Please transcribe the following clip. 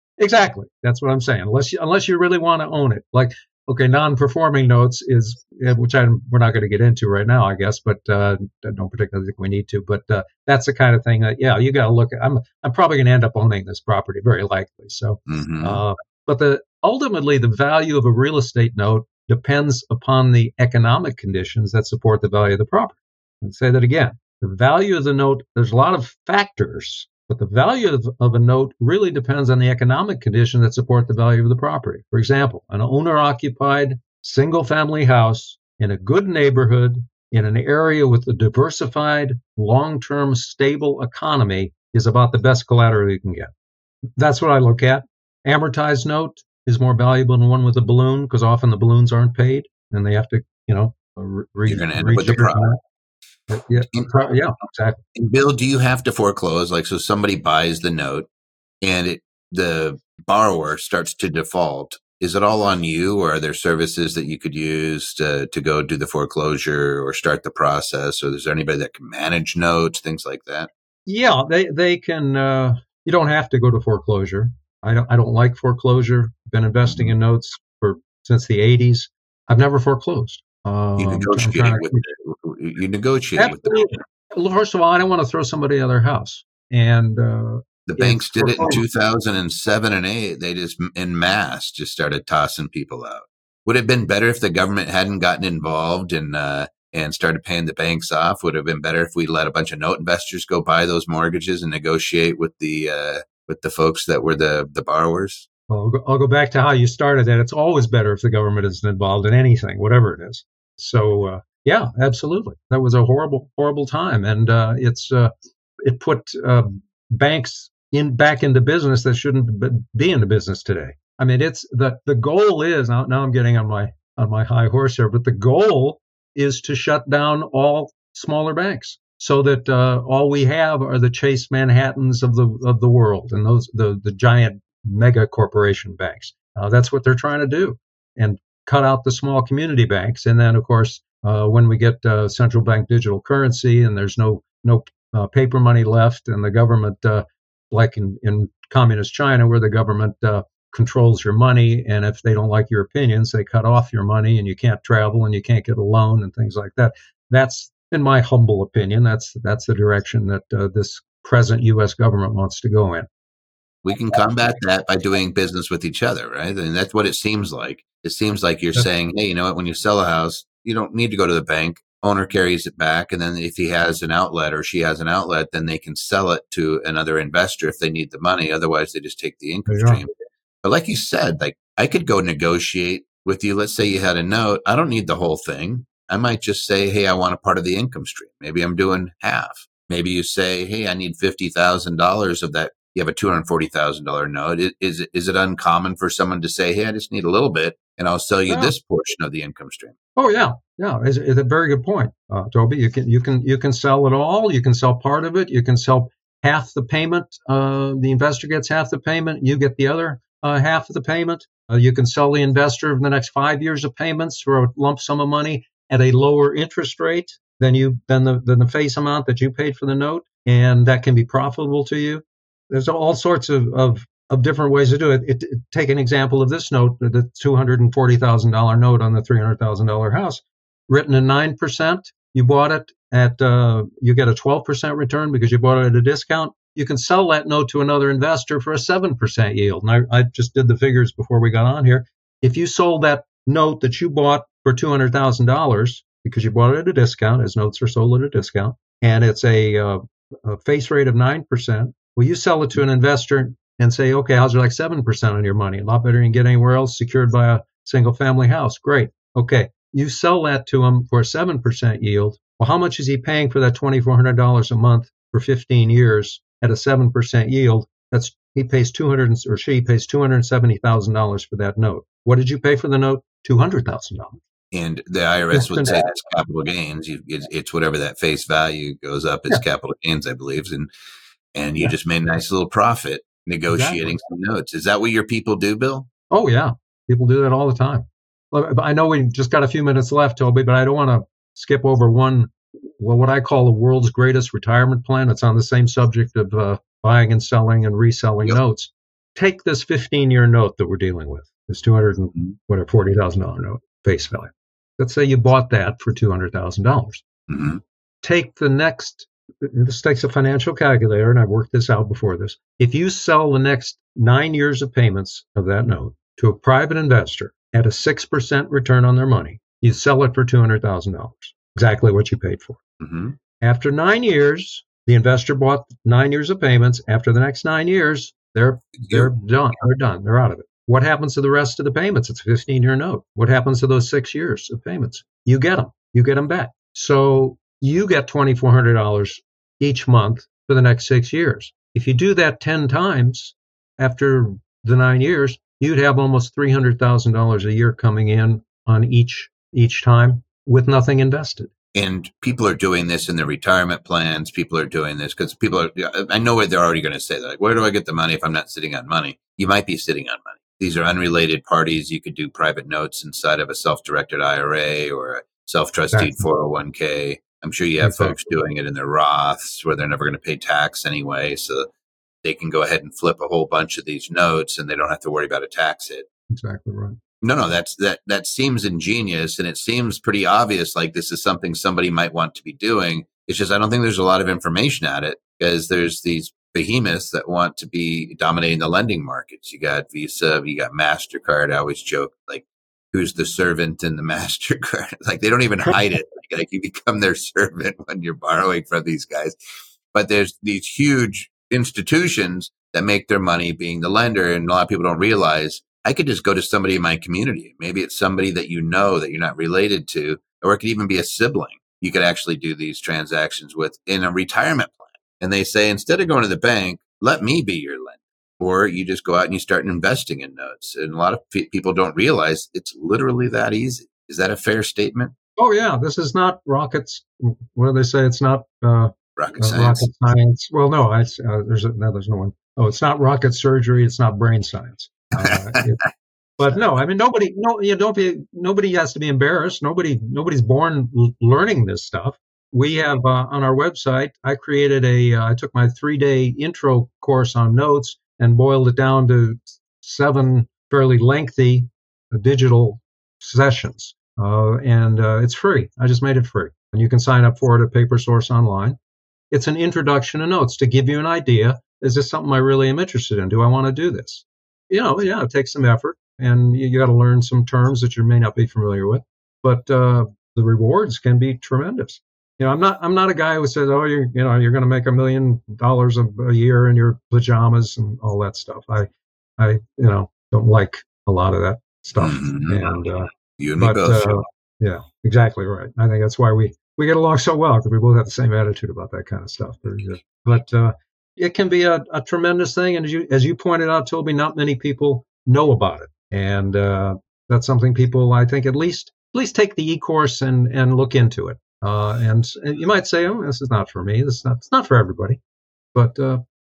Exactly. That's what I'm saying. Unless you, unless you really want to own it. Like Okay, non-performing notes is which I we're not going to get into right now, I guess, but uh, I don't particularly think we need to. But uh, that's the kind of thing that yeah, you got to look at. I'm I'm probably going to end up owning this property very likely. So, mm-hmm. uh, but the ultimately the value of a real estate note depends upon the economic conditions that support the value of the property. And say that again. The value of the note, there's a lot of factors but the value of, of, a note really depends on the economic conditions that support the value of the property. For example, an owner occupied single family house in a good neighborhood in an area with a diversified, long term, stable economy is about the best collateral you can get. That's what I look at. Amortized note is more valuable than one with a balloon because often the balloons aren't paid and they have to, you know, re- You're going to end up with the problem. Yeah, yeah, exactly. And Bill, do you have to foreclose? Like, so somebody buys the note and it, the borrower starts to default. Is it all on you, or are there services that you could use to, to go do the foreclosure or start the process? Or is there anybody that can manage notes, things like that? Yeah, they they can. Uh, you don't have to go to foreclosure. I don't. I don't like foreclosure. Been investing mm-hmm. in notes for since the '80s. I've never foreclosed. Um, you negotiate with you negotiate with them. First of all, I don't want to throw somebody out of their house, and uh, the banks did it in 2007 and 8 they just in mass just started tossing people out would it have been better if the government hadn't gotten involved and uh, and started paying the banks off would it have been better if we let a bunch of note investors go buy those mortgages and negotiate with the uh, with the folks that were the the borrowers well, I'll go, I'll go back to how you started that. It's always better if the government isn't involved in anything, whatever it is. So, uh, yeah, absolutely. That was a horrible, horrible time, and uh, it's uh, it put uh, banks in back into business that shouldn't be in the business today. I mean, it's the the goal is now. Now I'm getting on my on my high horse here, but the goal is to shut down all smaller banks. so that uh, all we have are the Chase Manhattans of the of the world and those the the giant mega corporation banks. Uh, that's what they're trying to do, and cut out the small community banks. And then, of course, uh, when we get uh, central bank digital currency and there's no no uh, paper money left, and the government, uh, like in, in communist China, where the government controls your money, and if they don't like your opinions, they cut off your money, and you can't travel and you can't get a loan and things like that. That's in my humble opinion, that's that's the direction that uh, this present U.S. government wants to go in. We can combat that by doing business with each other, right? And that's what it seems like. It seems like you're saying, hey, you know what? When you sell a house, you don't need to go to the bank. Owner carries it back, and then if he has an outlet or she has an outlet, then they can sell it to another investor if they need the money. Otherwise, they just take the income yeah. stream. But like you said, like I could go negotiate with you. Let's say you had a note. I don't need the whole thing. I might just say, Hey, I want a part of the income stream. Maybe I'm doing half. Maybe you say, Hey, I need $50,000 of that. You have a $240,000 note. Is, is it uncommon for someone to say, Hey, I just need a little bit and I'll sell you yeah. this portion of the income stream? Oh yeah. Yeah. It's, it's a very good point, uh, Toby. You can, you can, you can sell it all. You can sell part of it. You can sell half the payment. Uh, the investor gets half the payment. You get the other uh, half of the payment. Uh, you can sell the investor the next five years of payments for a lump sum of money at a lower interest rate than you than the than the face amount that you paid for the note, and that can be profitable to you. There's all sorts of of, of different ways to do it. it, it take an example of this note, the two hundred and forty thousand dollar note on the three hundred thousand dollar house, written nine percent. You bought it at uh, you get a twelve percent return because you bought it at a discount. You can sell that note to another investor for a seven percent yield. And I, I just did the figures before we got on here. If you sold that note that you bought for $200,000 because you bought it at a discount, as notes are sold at a discount, and it's a, uh, a face rate of 9%. Well, you sell it to an investor and say, okay, how's it like 7% on your money? A lot better than you get anywhere else secured by a single family house. Great. Okay. You sell that to him for a 7% yield. Well, how much is he paying for that $2,400 a month for 15 years at a 7% yield? That's he pays 200 or she pays $270,000 for that note. What did you pay for the note? $200,000 and the IRS would say that's capital gains. You, it's, it's, whatever that face value goes up as yeah. capital gains, I believe, and and you yeah. just made a nice little profit negotiating exactly. some notes. Is that what your people do, Bill? Oh yeah, people do that all the time. I know we just got a few minutes left, Toby, but I don't want to skip over one. Well, what I call the world's greatest retirement plan. It's on the same subject of uh, buying and selling and reselling yep. notes. Take this 15 year note that we're dealing with, this 200 and mm-hmm. whatever, $40,000 note face value. Let's say you bought that for 200,000. dollars mm-hmm. Take the next, this takes a financial calculator, and I've worked this out before this. If you sell the next nine years of payments of that note to a private investor at a 6% return on their money, you sell it for $200,000, exactly what you paid for. Mm-hmm. After nine years, the investor bought nine years of payments. After the next nine years, they're they're done. They're done. They're out of it. What happens to the rest of the payments? It's a 15 year note. What happens to those six years of payments? You get them. You get them back. So you get $2,400 each month for the next six years. If you do that 10 times after the nine years, you'd have almost $300,000 a year coming in on each each time with nothing invested. And people are doing this in their retirement plans. People are doing this because people are, I know what they're already going to say. They're like, where do I get the money if I'm not sitting on money? You might be sitting on money these are unrelated parties. You could do private notes inside of a self-directed IRA or a self-trusted 401k. I'm sure you have exactly. folks doing it in their Roths where they're never going to pay tax anyway. So they can go ahead and flip a whole bunch of these notes and they don't have to worry about a tax hit. Exactly right. No, no, that's that that seems ingenious and it seems pretty obvious like this is something somebody might want to be doing. It's just I don't think there's a lot of information at it because there's these behemoths that want to be dominating the lending markets. You got Visa, you got MasterCard. I always joke, like, who's the servant in the MasterCard? like, they don't even hide it. Like, you become their servant when you're borrowing from these guys. But there's these huge institutions that make their money being the lender. And a lot of people don't realize I could just go to somebody in my community. Maybe it's somebody that you know that you're not related to, or it could even be a sibling. You could actually do these transactions with in a retirement plan. and they say, instead of going to the bank, let me be your lender. Or you just go out and you start investing in notes. And a lot of pe- people don't realize it's literally that easy. Is that a fair statement? Oh, yeah. This is not rockets. What do they say? It's not uh, rocket uh, science. Rocket science. Well, no, I, uh, there's a, no, there's no one. Oh, it's not rocket surgery. It's not brain science. Uh, it, but no, I mean nobody. No, you don't be. Nobody has to be embarrassed. Nobody. Nobody's born l- learning this stuff. We have uh, on our website. I created a. Uh, I took my three day intro course on notes and boiled it down to seven fairly lengthy uh, digital sessions, uh, and uh, it's free. I just made it free, and you can sign up for it at PaperSource Online. It's an introduction to notes to give you an idea. Is this something I really am interested in? Do I want to do this? You know, yeah, it takes some effort and you, you got to learn some terms that you may not be familiar with. But uh, the rewards can be tremendous. You know, I'm not I'm not a guy who says, "Oh, you're you know you're going to make a million dollars a year in your pajamas and all that stuff." I I you know don't like a lot of that stuff. Mm-hmm. And uh, you and me both. Uh, yeah, exactly right. I think that's why we we get along so well because we both have the same attitude about that kind of stuff. But uh, it can be a, a tremendous thing, and as you as you pointed out, Toby, not many people know about it and uh, that's something people I think at least at least take the e-course and and look into it. Uh, and, and, you might say, "Oh, this is not for me. This is not it's not for everybody." But uh,